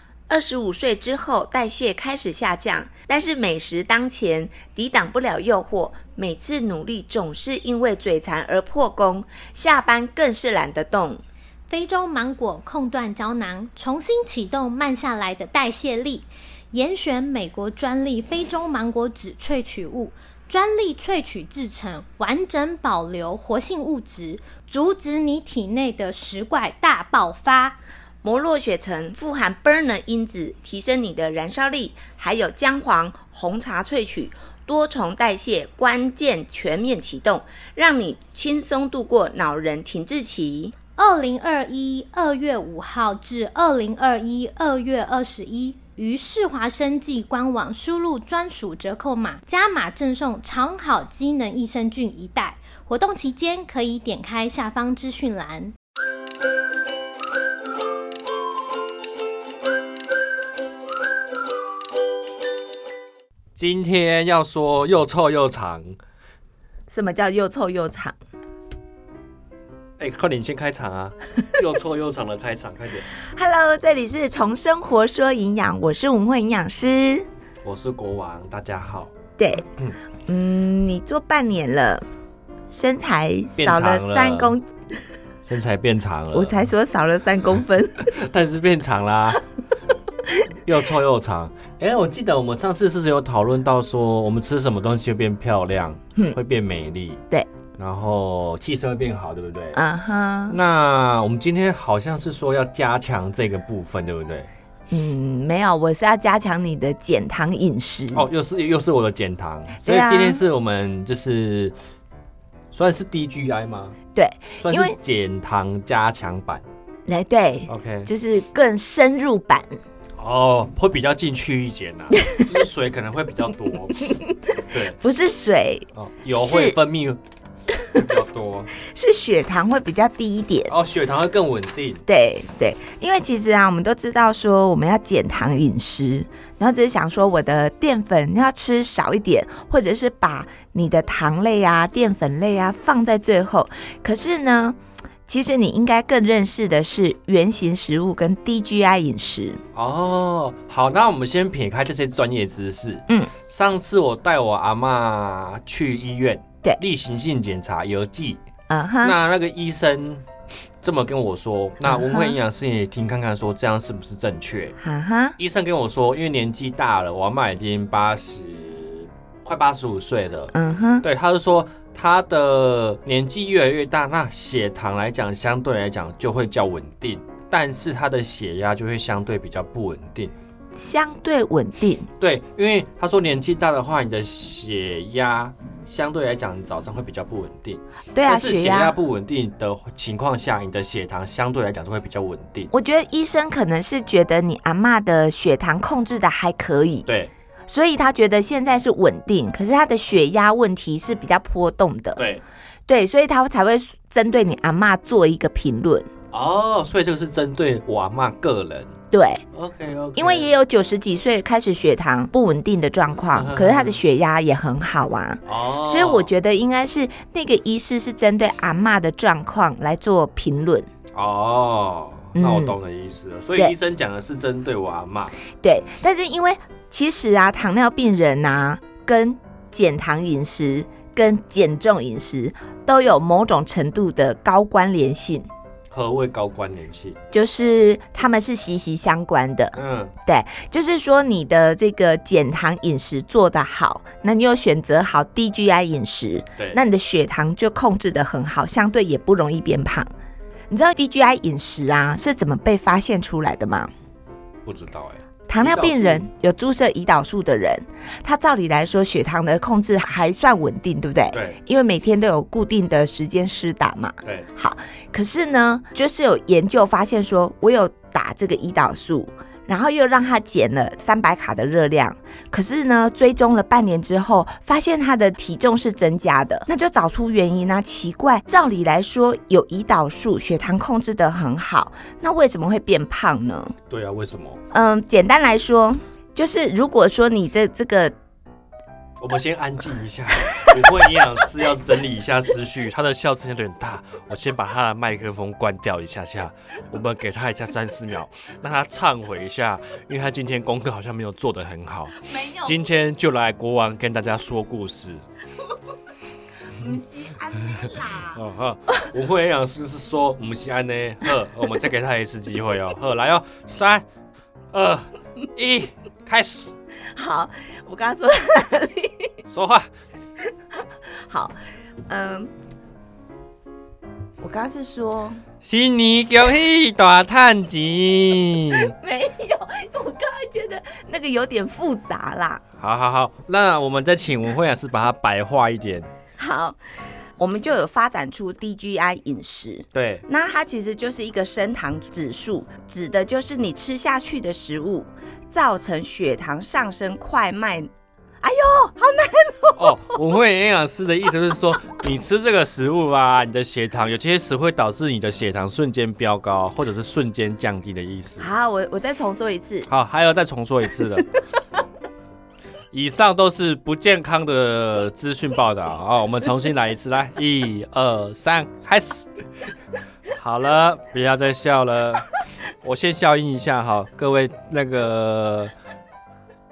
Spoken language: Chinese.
二十五岁之后，代谢开始下降，但是美食当前，抵挡不了诱惑。每次努力总是因为嘴馋而破功，下班更是懒得动。非洲芒果控段胶囊重新启动慢下来的代谢力，严选美国专利非洲芒果酯萃取物，专利萃取制成，完整保留活性物质，阻止你体内的食怪大爆发。摩洛血橙富含 burner 因子，提升你的燃烧力，还有姜黄、红茶萃取，多重代谢关键全面启动，让你轻松度过恼人停滞期。二零二一二月五号至二零二一二月二十一，于世华生技官网输入专属折扣码，加码赠送长好机能益生菌一袋。活动期间可以点开下方资讯栏。今天要说又臭又长，什么叫又臭又长？哎、快点先开 场啊！又臭又长的开场，快点！ Hello，这里是从生活说营养，我是文慧营养师。我是国王，大家好。对，嗯，你做半年了，身材少了变长了嗯三公，身材变长了，我才说少了三公 分。但是变长啦、又臭又长。哎、我记得我们上次是不是有讨论到说，我们吃什么东西会变漂亮，嗯会变美丽，对，然后气色会变好，对不对？嗯哼，那我们今天好像是说要加强这个部分，对不对？嗯，没有，我是要加强你的减糖饮食。哦，又是又是我的减糖，所嗯对以啊今天是我们就是算是 DGI 吗？对，算因为是减糖加 强版。来，对， OK，就是更深入版。哦，会比较进去一点 呐、就是水可能会比较多，对，不是水，哦，油会是分泌会比较多，是血糖会比较低一点。然后血糖会更稳定。对对，因为其实啊，我们都知道说我们要减糖饮食，然后只是想说我的淀粉要吃少一点，或者是把你的糖类啊、淀粉类啊放在最后。可是呢，其实你应该更认识的是原型食物跟低 g i 饮食。哦，好，那我们先撇开这些专业知识。嗯，上次我带我阿嬷去医院，对例行性检查有剂，嗯哼，那那个医生这么跟我说，那文慧营养师也听看看说这样是不是正确？哈哈，医生跟我说，因为年纪大了，我阿嬷已经八十，快八十五岁了。嗯哼，对，他就说他的年纪越来越大，那血糖来讲，相对来讲就会较稳定，但是他的血压就会相对比较不稳定。相对稳定。对，因为他说年纪大的话，你的血压相对来讲，你早上会比较不稳定。对啊，但是血血压压。不稳定的情况下，你的血糖相对来讲就会比较稳定。我觉得医生可能是觉得你阿嬷的血糖控制的还可以，对所以他觉得现在是稳定，可是他的血压问题是比较波动的，对，对所以他才会针对你阿嬷做一个评论，哦，所以这个是针对我阿嬷个人。对， OK OK，因为也有九十几岁开始血糖不稳定的状况嗯，哼可是他的血压也很好啊，哦，所以我觉得应该是那个医师是针对阿嬷的状况来做评论，哦，那我嗯懂你的意思了。所以对医生讲的是针对我阿嬷。对，但是因为其实啊，糖尿病人啊，跟减糖饮食跟减重饮食都有某种程度的高关联性。何谓高关联性？就是他们是息息相关的。嗯，就是说，你的这个减糖饮食做得好，那你有选择好低 g i 饮食，对。那你的血糖就控制得很好，相对也不容易变胖。你知道低 g i 饮食啊是怎么被发现出来的吗？不知道哎、糖尿病胰岛人有注射胰岛素的人，他照理来说血糖的控制还算稳定，对不对？对因为每天都有固定的时间施打嘛。对，可是呢，就是有研究发现说，我有打这个胰岛素，然后又让它减了三百卡的热量。可是呢，追踪了半年之后，发现他的体重是增加的，那就找出原因啦、奇怪，照理来说，有胰岛素，血糖控制得很好，那为什么会变胖呢？对啊，为什么？嗯，简单来说，就是如果说你这这个我们先安静一下， 不会营养师要整理一下思绪，他的笑声有点大，我先把他的麦克风关掉一下下，我们给他一下三四 秒，让他忏悔一下，因为他今天功课好像没有做得很好。没有，今天就来国王跟大家说故事。不是安利啦。 哦呵，我会营养师是说我们西安呢，呵，我们再给他一次机会哦，呵，来哦，三、二、一，开始好，我刚刚说 说话。好，嗯，我刚刚是说新年恭喜大探钱！ 没有，我刚刚觉得那个有点复杂啦。好好好，那我们再请文慧老师把它白话一点。好，我们就有发展出 DGI 饮食。对，那它其实就是一个升糖指数，指的就是你吃下去的食物造成血糖上升快慢。哎呦，好难！哦，文慧营养师的意思就是说，你吃这个食物啊，你的血糖有些时会导致你的血糖瞬间飙高，或者是瞬间降低的意思。好，我我再重说一次。 好，还要再重说一次的。 以上都是不健康的资讯报道啊、哦，我们重新来一次，来，一二三，开始。好了，不要再笑了，我先消音一下哈，各位那个